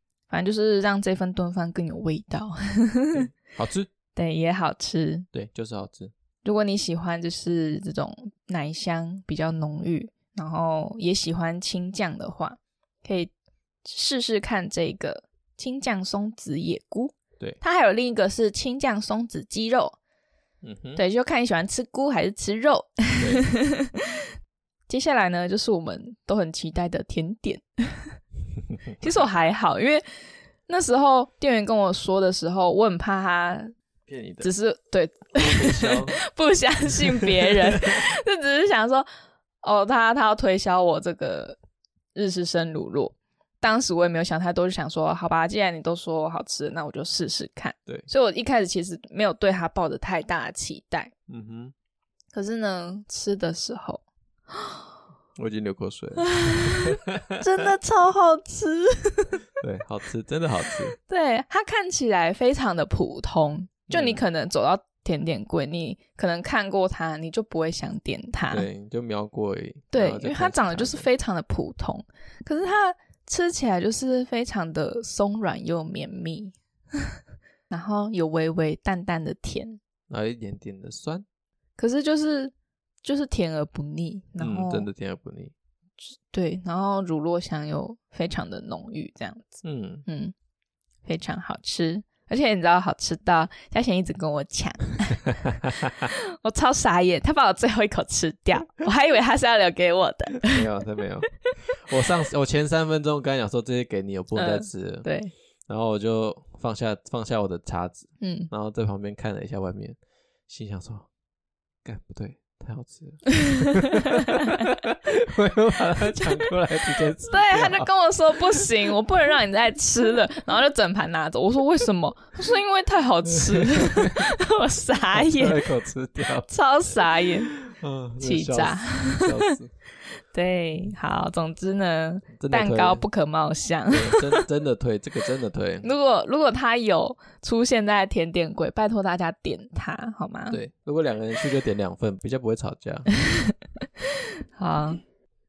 反正就是让这份炖饭更有味道， 好吃，对，也好吃。对，就是好吃。如果你喜欢就是这种奶香比较浓郁，然后也喜欢青酱的话，可以试试看这个青酱松子野菇。对它还有另一个是青酱松子鸡肉，嗯哼，对，就看你喜欢吃菇还是吃肉。 对，接下来呢，就是我们都很期待的甜点。 其实我还好，因为那时候店员跟我说的时候，我很怕他骗你的只是对 推销。不相信别人，就只是想说，哦，他他要推销我这个日式生乳酪。当时我也没有想太多，就想说，好吧，既然你都说好吃，那我就试试看。对所以我一开始其实没有对他抱着太大的期待。嗯哼，可是呢，吃的时 候我已经流口水了。真的超好吃。对，好吃，真的 好吃。对，它看起来非常的普通，就你嗯可能走到甜点柜，你可能看过它，你就不会想点它。对，你就瞄过而已。啊对然后，再因为它看长得其就他是非常的普通，可是它吃起来就是非常的松软又绵密， 然后有微微淡淡的甜，然后一点点的酸，可是就是就是甜而不腻，然后、嗯，真的甜而不腻。对，然后乳酪香又非常的浓郁，这样子，嗯，嗯，非常好吃。而且你知道好吃到嘉贤一直跟我 抢，我超傻眼，他把我最后一口吃掉，我还以为他是要留给我的。没有，他没有。我上我前三分钟跟他讲说这些给你，我不能再吃了。呃对，然后我就放下放下我的叉子，嗯，然后在旁边看了一下外面，心想说：“干不对，太好吃了！” 我又把它抢过来直接吃掉。对，他就跟我说不行，我不能让你再吃了，然后就整盘拿走。我说为什么？他说因为太好吃哎了， 我傻最后眼，一口吃掉，超傻眼。嗯，气炸真的笑死，笑 死对，好，总之呢，真的蛋推糕不可貌相。对真真的推这个真的推，如果如果他有出现在甜点柜，拜托大家点它好吗？，对，如果两个人去就点两份，比较不会吵架。好，